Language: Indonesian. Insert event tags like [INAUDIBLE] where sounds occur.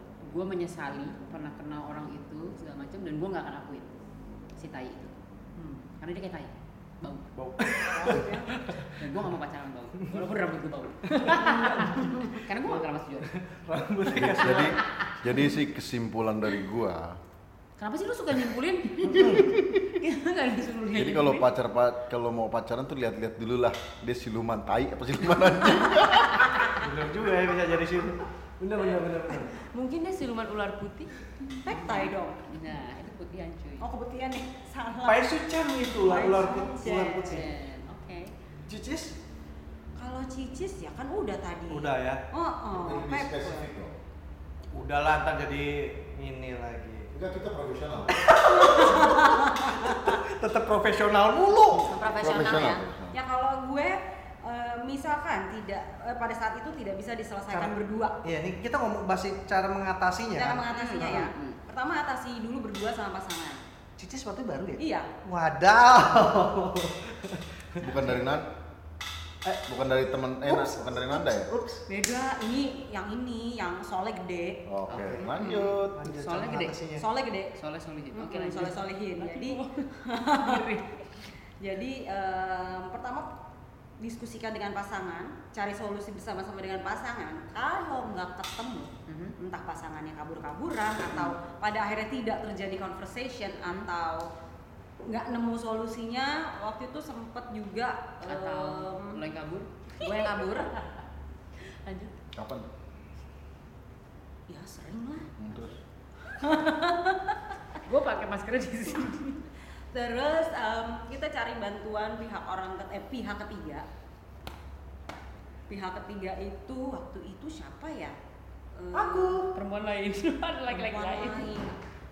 gue menyesali pernah kenal orang itu segala macam dan gue nggak akan akuin si tai itu karena dia kayak tai bau [LAUGHS] Bau. dan gue gak mau pacaran [LAUGHS] bau walaupun rambut gue bau karena gue gak kenal mas Jor Rambutnya Jadi- jadi jadi sih kesimpulan dari gua kenapa sih lu suka [LAUGHS] nyimpulin kita gak disuruh jadi nyimpulin. kalau pacar pa- kalau mau pacaran tuh lihat-lihat dulu lah dia siluman tai apa siluman Oh, anjing bener juga ya bisa jadi situ. Bener bener bener. bener. mungkin dia siluman ular putih Pektai dong. nah itu putihan cuy Oh kebutihan nih. Salah. Pai sucang itu ular ular put- Pai ular sucang. putih. Dan, oke Cicis Kalau cicis ya kan udah tadi. udah ya. Oh, oh. Pep. dong Udahlah ntar jadi ini lagi. enggak kita profesional Tetap profesional mulu. Profesional ya. Profesional. Ya kalau gue eh, misalkan tidak eh, pada saat itu tidak bisa Cara- diselesaikan berdua. Iya, ini kita ngomong bahas cara mengatasinya. Cara kan? mengatasinya ya. Iya. Hmm. Pertama atasi dulu berdua sama pasangan. Cicis waktu itu baru ya? Iya. Wadaw. bukan dari nan eh bukan dari teman eh Nan- bukan dari Nanda ya Ups. Beda ini yang ini yang soleh gede. oke Hmm. Oke. lanjut Lanjut cara Soalnya gede. mengatasinya. Soleh gede. Iya. Hmm, soleh solehin Mm-mm, oke lanjut Oh. soleh-solehin. Jadi [LAUGHS] jadi em, pertama diskusikan dengan pasangan, cari solusi bersama-sama dengan pasangan. Kalau nggak ketemu, Mhm. entah pasangannya kabur-kaburan atau pada akhirnya tidak terjadi conversation atau nggak nemu solusinya waktu itu sempet juga atau em, mulai kabur gue yang kabur lanjut kapan ya sering lah Hmm, terus gue pakai maskernya di sini terus em, kita cari bantuan pihak orang ke- eh, pihak ketiga pihak ketiga itu waktu itu siapa ya Em, perempuan lain [LAUGHS] ada laki-laki perempuan lain